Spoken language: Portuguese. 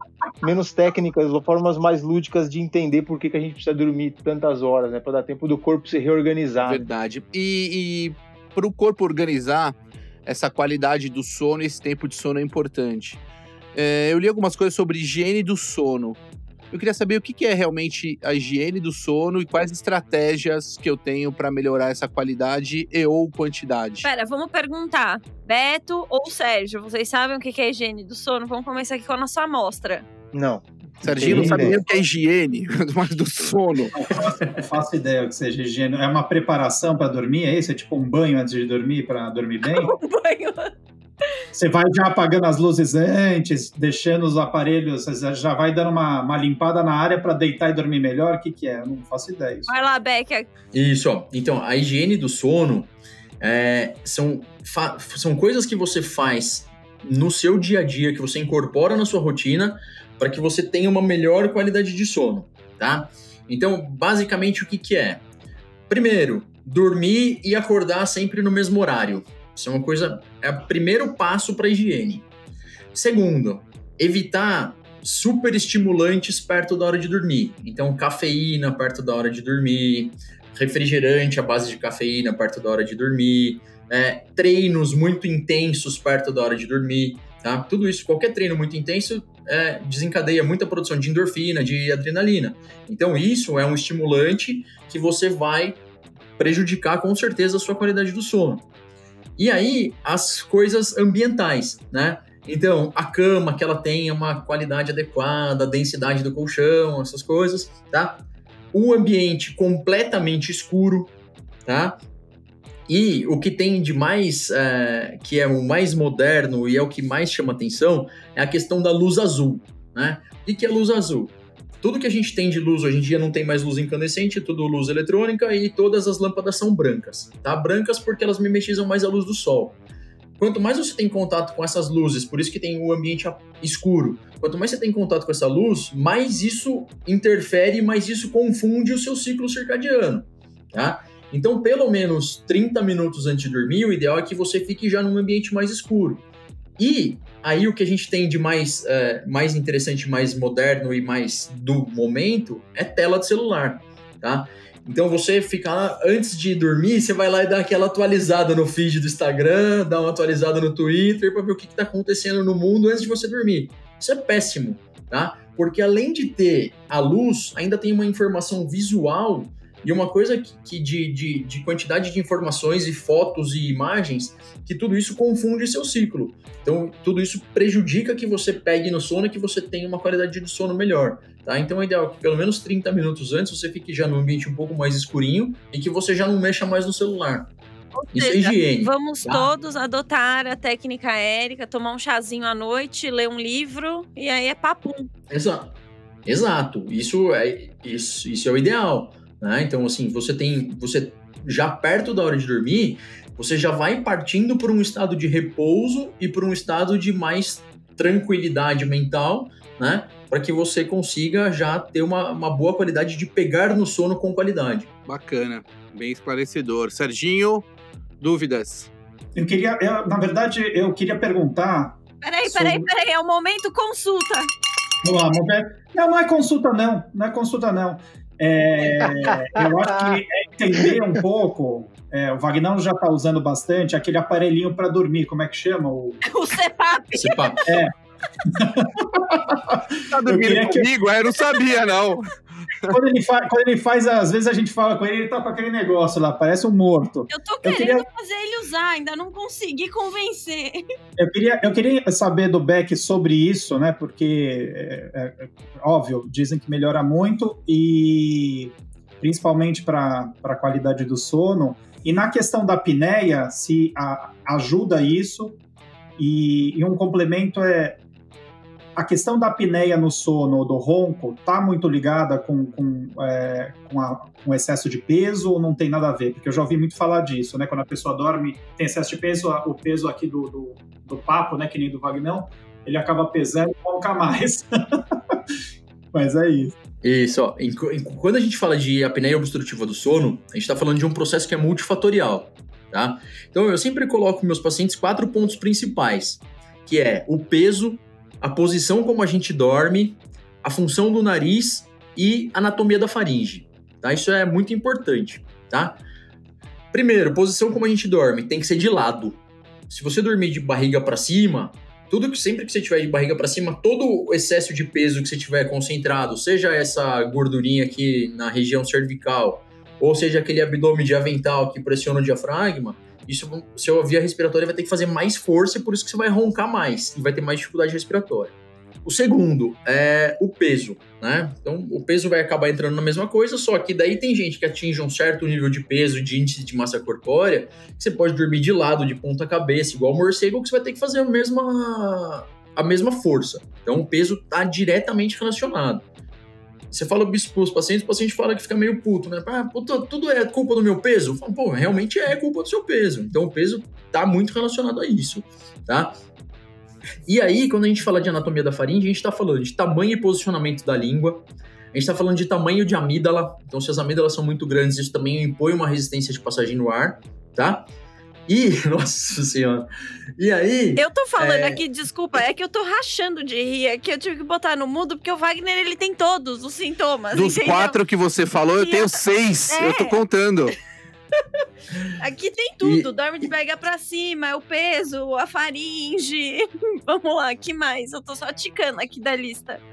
Menos técnicas, formas mais lúdicas de entender por que, que a gente precisa dormir tantas horas, né? Para dar tempo do corpo se reorganizar. né? Verdade. E, e para o corpo organizar, essa qualidade do sono, esse tempo de sono é importante. É, eu li algumas coisas sobre higiene do sono. Eu queria saber o que que é realmente a higiene do sono e quais estratégias que eu tenho para melhorar essa qualidade e ou quantidade. Pera, vamos perguntar. Beto ou Sérgio, vocês sabem o que que é higiene do sono? Vamos começar aqui com a nossa amostra. Não. Serginho não sabe nem o que é higiene, mas do sono. Não faço ideia o que seja higiene. É uma preparação para dormir, é isso? É tipo um banho antes de dormir para dormir bem? Um banho. Você vai já apagando as luzes antes, deixando os aparelhos, você já vai dando uma, uma limpada na área para deitar e dormir melhor? O que, que é? Eu não faço ideia. Isso. Vai lá, Beck. Isso, ó. Então, a higiene do sono é, são, são coisas que você faz no seu dia a dia, que você incorpora na sua rotina, para que você tenha uma melhor qualidade de sono, tá? Então, basicamente, o que, que é? Primeiro, dormir e acordar sempre no mesmo horário. Isso é uma coisa, é o primeiro passo para higiene. Segundo, evitar super estimulantes perto da hora de dormir. Então, cafeína perto da hora de dormir, refrigerante à base de cafeína perto da hora de dormir, é, treinos muito intensos perto da hora de dormir, tá? Tudo isso, qualquer treino muito intenso é, desencadeia muita produção de endorfina, de adrenalina. Então, isso é um estimulante que você vai prejudicar com certeza a sua qualidade do sono. E aí, as coisas ambientais, né? Então, a cama que ela tenha uma qualidade adequada, a densidade do colchão, essas coisas, tá? O ambiente completamente escuro, tá? E o que tem de mais, é, que é o mais moderno e é o que mais chama atenção, é a questão da luz azul, né? O que é luz azul? Tudo que a gente tem de luz hoje em dia não tem mais luz incandescente, tudo luz eletrônica e todas as lâmpadas são brancas, tá? Brancas porque elas mimetizam mais a luz do sol. Quanto mais você tem contato com essas luzes, por isso que tem o ambiente escuro, quanto mais você tem contato com essa luz, mais isso interfere, mais isso confunde o seu ciclo circadiano, tá? Então, pelo menos 30 minutos antes de dormir, o ideal é que você fique já num ambiente mais escuro. E aí o que a gente tem de mais, é, mais interessante, mais moderno e mais do momento é tela de celular, tá? Então você fica lá, antes de dormir, você vai lá e dá aquela atualizada no feed do Instagram, dá uma atualizada no Twitter para ver o que está acontecendo no mundo antes de você dormir. Isso é péssimo, tá? Porque além de ter a luz, ainda tem uma informação visual e uma coisa que, que de, de, de, quantidade de informações e fotos e imagens, que tudo isso confunde seu ciclo. Então, tudo isso prejudica que você pegue no sono e que você tenha uma qualidade de sono melhor. Tá? Então, é ideal que pelo menos 30 minutos antes você fique já no ambiente um pouco mais escurinho e que você já não mexa mais no celular. Ou Isso é seja, é higiene. Vamos tá? todos adotar a técnica Érica, tomar um chazinho à noite, ler um livro e aí é papum. Exato. Exato. Isso é, isso, isso é o ideal. Né? Então, assim, você tem. Você já perto da hora de dormir, você já vai partindo por um estado de repouso e por um estado de mais tranquilidade mental, né? Para que você consiga já ter uma, uma boa qualidade de pegar no sono com qualidade. Bacana, bem esclarecedor. Serginho, dúvidas? Eu queria, eu, na verdade, eu queria perguntar. Peraí, sobre... peraí, peraí, é o momento consulta. Vamos lá. Não, não é consulta, não. Não é consulta, não. É, eu acho que é entender um pouco. É, o Vagnão já está usando bastante aquele aparelhinho para dormir, como é que chama? O, o CEPAP. CEPAP. É. tá dormindo comigo? Que... É, eu não sabia, não quando, ele quando ele faz, às vezes a gente fala com ele, ele tá com aquele negócio lá, parece um morto. Eu tô querendo eu queria... fazer ele usar, ainda não consegui convencer. Eu queria, eu queria saber do Beck sobre isso, né? Porque, é, é, é óbvio, dizem que melhora muito e principalmente para a qualidade do sono. E na questão da apneia, se a, ajuda isso. E, e um complemento é a questão da apneia no sono, do ronco, tá muito ligada com, com, é, com, a, com excesso de peso ou não tem nada a ver? Porque eu já ouvi muito falar disso, né? Quando a pessoa dorme, tem excesso de peso, o peso aqui do, do, do papo, né? Que nem do Vagnão, ele acaba pesando e ronca mais. Mas é isso. Isso, ó, quando a gente fala de apneia obstrutiva do sono, a gente está falando de um processo que é multifatorial, tá? Então eu sempre coloco meus pacientes quatro pontos principais, que é o peso, a posição como a gente dorme, a função do nariz e anatomia da faringe. Tá? Isso é muito importante, tá? Primeiro, posição como a gente dorme, tem que ser de lado. Se você dormir de barriga para cima, tudo que sempre que você tiver de barriga para cima, todo o excesso de peso que você tiver concentrado, seja essa gordurinha aqui na região cervical, ou seja aquele abdômen de avental que pressiona o diafragma, isso seu via respiratória vai ter que fazer mais força, por isso que você vai roncar mais e vai ter mais dificuldade respiratória. O segundo é o peso, né? Então, o peso vai acabar entrando na mesma coisa, só que daí tem gente que atinge um certo nível de peso, de índice de massa corpórea, que você pode dormir de lado, de ponta cabeça, igual morcego, que você vai ter que fazer a mesma, a mesma força. Então, o peso está diretamente relacionado. Você fala para os pacientes, o paciente fala que fica meio puto, né? Ah, puta, tudo é culpa do meu peso? Falo, Pô, realmente é culpa do seu peso. Então o peso está muito relacionado a isso, tá? E aí, quando a gente fala de anatomia da faringe, a gente está falando de tamanho e posicionamento da língua, a gente está falando de tamanho de amígdala, então se as amígdalas são muito grandes, isso também impõe uma resistência de passagem no ar, tá? E, nossa senhora. E aí. Eu tô falando é... aqui, desculpa, é que eu tô rachando de rir, é que eu tive que botar no mudo, porque o Wagner ele tem todos os sintomas. Dos entendeu? quatro que você falou, eu E tenho eu- seis. É. Eu tô contando. Aqui tem tudo, dorme de barriga pra cima, é o peso, a faringe. Vamos lá, que mais? Eu tô só ticando aqui da lista.